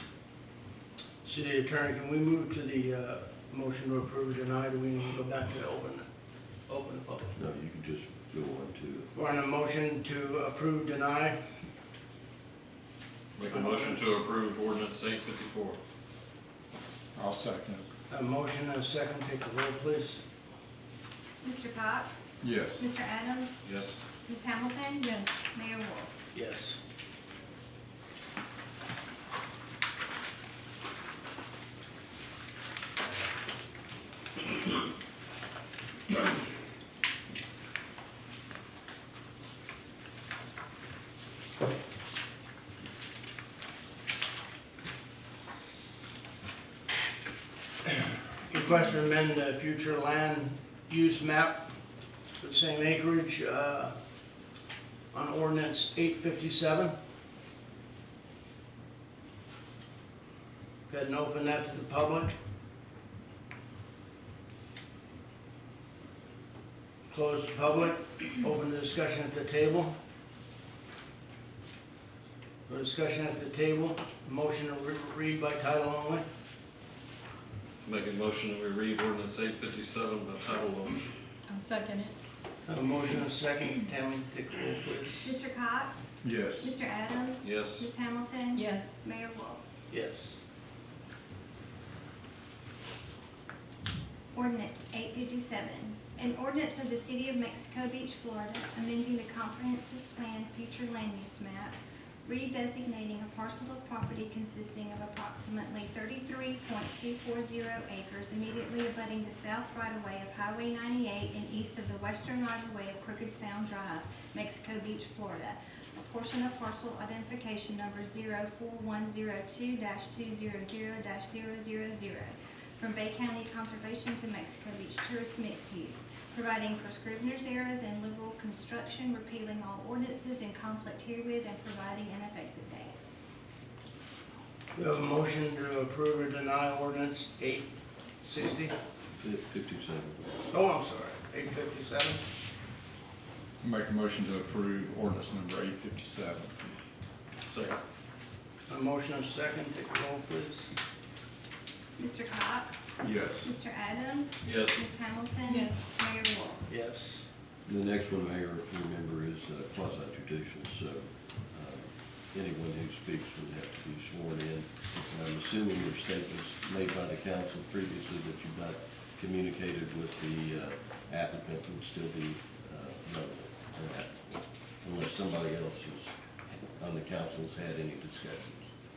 City Attorney, can we move to the uh, motion to approve tonight, or we need to go back to open, open the public? No, you can just go on to, We're on a motion to approve, deny, Make a motion to approve ordinance eight fifty-four. I'll second it. a motion and a second, take the roll, please. Mr. Cox? Yes. Mr. Adams? Yes. Ms. Hamilton? Yes. Mayor Wolf? Yes. Request to amend the future land use map for the same acreage, uh, on ordinance eight fifty-seven. Go ahead and open that to the public. Close the public, open the discussion at the table. For discussion at the table, motion to re- read by title only. Make a motion that we read ordinance eight fifty-seven by title only. I'll second it. Have a motion and a second, Tammy, take the roll, please. Mr. Cox? Yes. Mr. Adams? Yes. Ms. Hamilton? Yes, Mayor Wolf? Yes. Ordinance eight fifty-seven, an ordinance of the City of Mexico Beach, Florida, amending the comprehensive plan future land use map, redesignating a parcel of property consisting of approximately thirty-three point two four zero acres immediately abutting the south right-of-way of Highway ninety-eight and east of the western right-of-way of Crooked Sound Drive, Mexico Beach, Florida. A portion of parcel identification number 4102 two zero zero 0 from Bay County Conservation to Mexico Beach Tourist Mixed Use, providing for scrivener's errors and liberal construction, repealing all ordinances in conflict herewith, and providing an effective date. We have a motion to approve or deny ordinance eight sixty. fifty-seven. Oh, I'm sorry, eight fifty-seven. Make a motion to approve ordinance number eight fifty-seven. Second. A motion and a second, take the roll, please. Mr. Cox? Yes. Mr. Adams? Yes. Ms. Hamilton? Yes. Mayor Wolf? Yes. The next one, Mayor, if you remember, is uh, quasi judicial, so uh, anyone who speaks would have to be sworn in. And I'm assuming your statements made by the council previously that you've not communicated with the uh, applicant would still be uh, relevant to that, unless somebody else is, on the council has had any discussions.